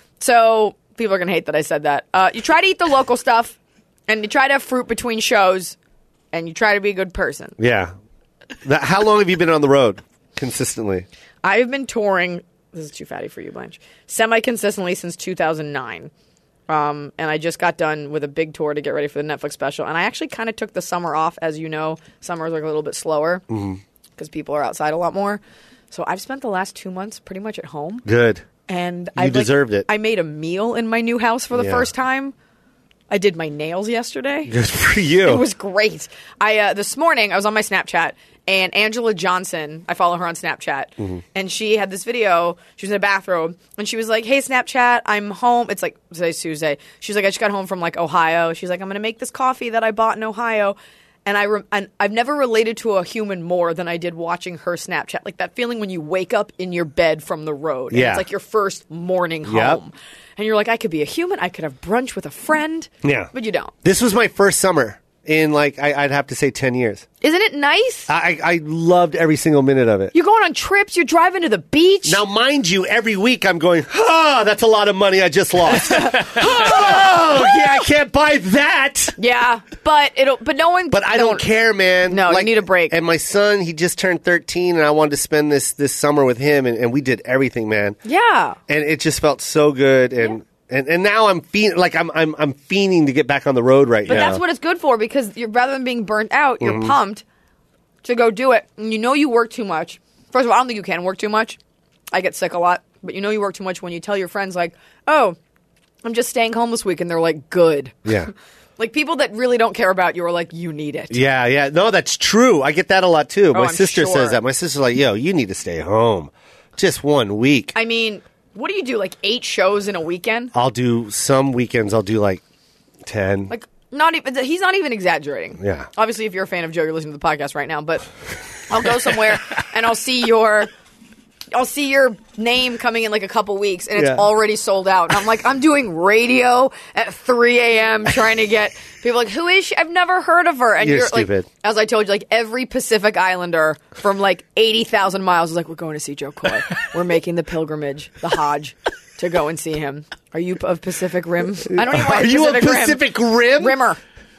So people are going to hate that I said that. Uh, you try to eat the local stuff and you try to have fruit between shows and you try to be a good person. Yeah. That- how long have you been on the road consistently? I've been touring. This is too fatty for you, Blanche. Semi consistently since 2009. Um, and I just got done with a big tour to get ready for the Netflix special. And I actually kind of took the summer off. As you know, summers are a little bit slower because Mm-hmm. people are outside a lot more. So I've spent the last two months pretty much at home. Good. And You I like- deserved it. I made a meal in my new house for the Yeah. first time. I did my nails yesterday. Good for you. It was great. I uh, this morning I was on my Snapchat and Angela Johnson, I follow her on Snapchat, Mm-hmm. and she had this video. She was in a bathrobe and she was like, "Hey Snapchat, I'm home. It's like today's Tuesday." She's like, "I just got home from like Ohio." She's like, "I'm gonna make this coffee that I bought in Ohio." And I re- and I've never related to a human more than I did watching her Snapchat. Like that feeling when you wake up in your bed from the road. and Yeah. it's like your first morning Yep. home. And you're like, I could be a human. I could have brunch with a friend. yeah. But you don't. This was my first summer in like I, I'd have to say ten years. Isn't it nice? I, I I loved every single minute of it. You're going on trips. You're driving to the beach. Now, mind you, every week I'm going, ah, that's a lot of money I just lost. oh, yeah, I can't buy that. Yeah, but it'll. But no one. But I don't care, man. No, you need a break. And my son, he just turned 13, and I wanted to spend this this summer with him, and, and we did everything, man. Yeah. And it just felt so good, and and, and now I'm fiend, like I'm I'm I'm fiending to get back on the road right But now. that's what it's good for because you're rather than being burnt out, you're Mm-hmm. pumped to go do it. And you know you work too much. First of all, I don't think you can work too much. I get sick a lot, but you know you work too much when you tell your friends like, "Oh, I'm just staying home this week," and they're like, "Good." yeah. Like people that really don't care about you are like, "You need it." Yeah, yeah. No, that's true. I get that a lot too. My Oh, I'm sister sure. says that. My sister's like, yo, you need to stay home. Just one week. I mean, what do you do? Like eight shows in a weekend? I'll do some weekends. I'll do like ten. Like not even he's not even exaggerating. Mm. Yeah. Obviously, if you're a fan of Joe, you're listening to the podcast right now. But I'll go somewhere and I'll see your. I'll see your name coming in like a couple weeks, and it's Yeah. already sold out. And I'm like, I'm doing radio at 3 a.m. trying to get people like, who is she? I've never heard of her. And You're you're, like, stupid. as I told you, like every Pacific Islander from like 80,000 miles is like, we're going to see Joe Coy. We're making the pilgrimage, the Hajj, to go and see him. Are you of Pacific Rim? I don't even. want Are you a Rim. Pacific Rim? Rimmer?